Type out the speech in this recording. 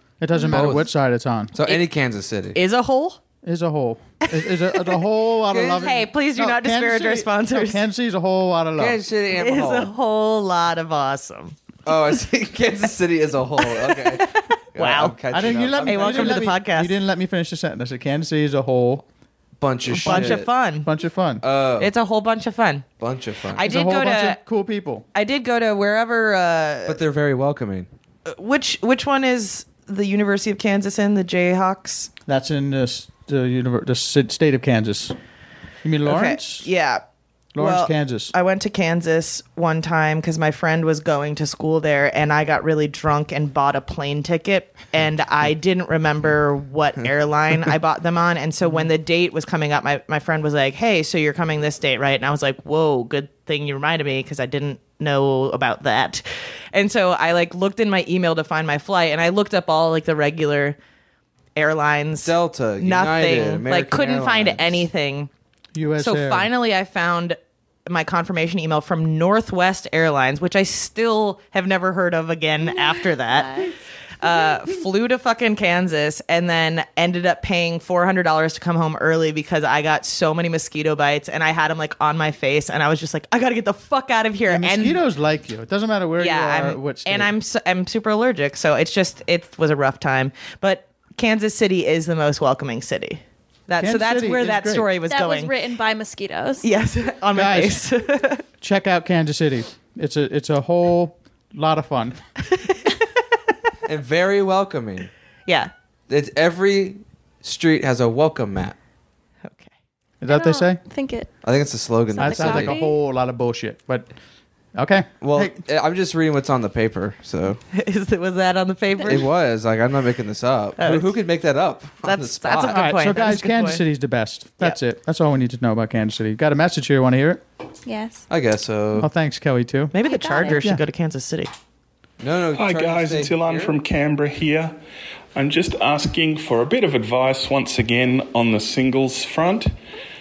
It doesn't matter Both. what side it's on. So any Kansas City. is a whole. Is a whole. Is, is a, is a whole lot of love. Hey, please do not Kansas disparage our City- sponsors. No, Kansas City's a whole lot of love. Kansas City and Is a whole. a whole lot of awesome. Oh, I see. Kansas City is a whole. Okay. Wow. I'm catching I didn't, you up. let I'm me, you catching Hey, welcome didn't to let the me- podcast. You didn't let me finish the sentence. I said Kansas City is a whole up. bunch of Bunch shit. of fun. bunch of fun. Oh, It's a whole bunch of fun. bunch of fun. I There's a did whole go bunch to of cool people. I did go to wherever uh but they're very welcoming. which which one is the University of Kansas in the Jayhawks? That's in this, the univer- the si- state of Kansas. You mean Lawrence? Okay. Yeah. Lawrence, Well, Kansas. I went to Kansas one time because my friend was going to school there, and I got really drunk and bought a plane ticket, and I didn't remember what airline I bought them on. And so when the date was coming up, my, my friend was like, "Hey, so you're coming this date, right?" And I was like, "Whoa, good thing you reminded me because I didn't know about that." And so I like looked in my email to find my flight, and I looked up all like the regular airlines, Delta, nothing, United, American like couldn't find Airlines. anything. U.S. So Air. finally, I found my confirmation email from Northwest Airlines, which I still have never heard of again after that. Uh, flew to fucking Kansas and then ended up paying four hundred dollars to come home early because I got so many mosquito bites and I had them like on my face and I was just like, I gotta get the fuck out of here. And mosquitoes like you. It doesn't matter where yeah, you are, I'm, what state. and I'm su- I'm super allergic, so it's just it was a rough time. But Kansas City is the most welcoming city. That so Kansas that's City where is that great. story was That going. was written by mosquitoes. yes, on my Guys. face. Check out Kansas City. It's a it's a whole lot of fun. and very welcoming. yeah. It's every street has a welcome mat. Okay. Is that what they say? I Oh, think it. I think it's the slogan. That Like sounds like a coffee? whole lot of bullshit. But okay. Well, eh, Hey, I'm just reading what's on the paper, so Is that, was that on the paper? it was like I'm not making this up. Who, who could make that up? on the That's- that's spot? a good all right. point. So That was a guys, good Kansas point. City's the best. That's it. That's all we need to know about Kansas City. Got a message here. Want to hear it? Yes. I guess Oh, so. thanks, Kelly too. Maybe the got Chargers it. should Yeah. go to Kansas City. No, no. Hi try to guys, stay until I'm here. from Canberra here. I'm just asking for a bit of advice once again on the singles front.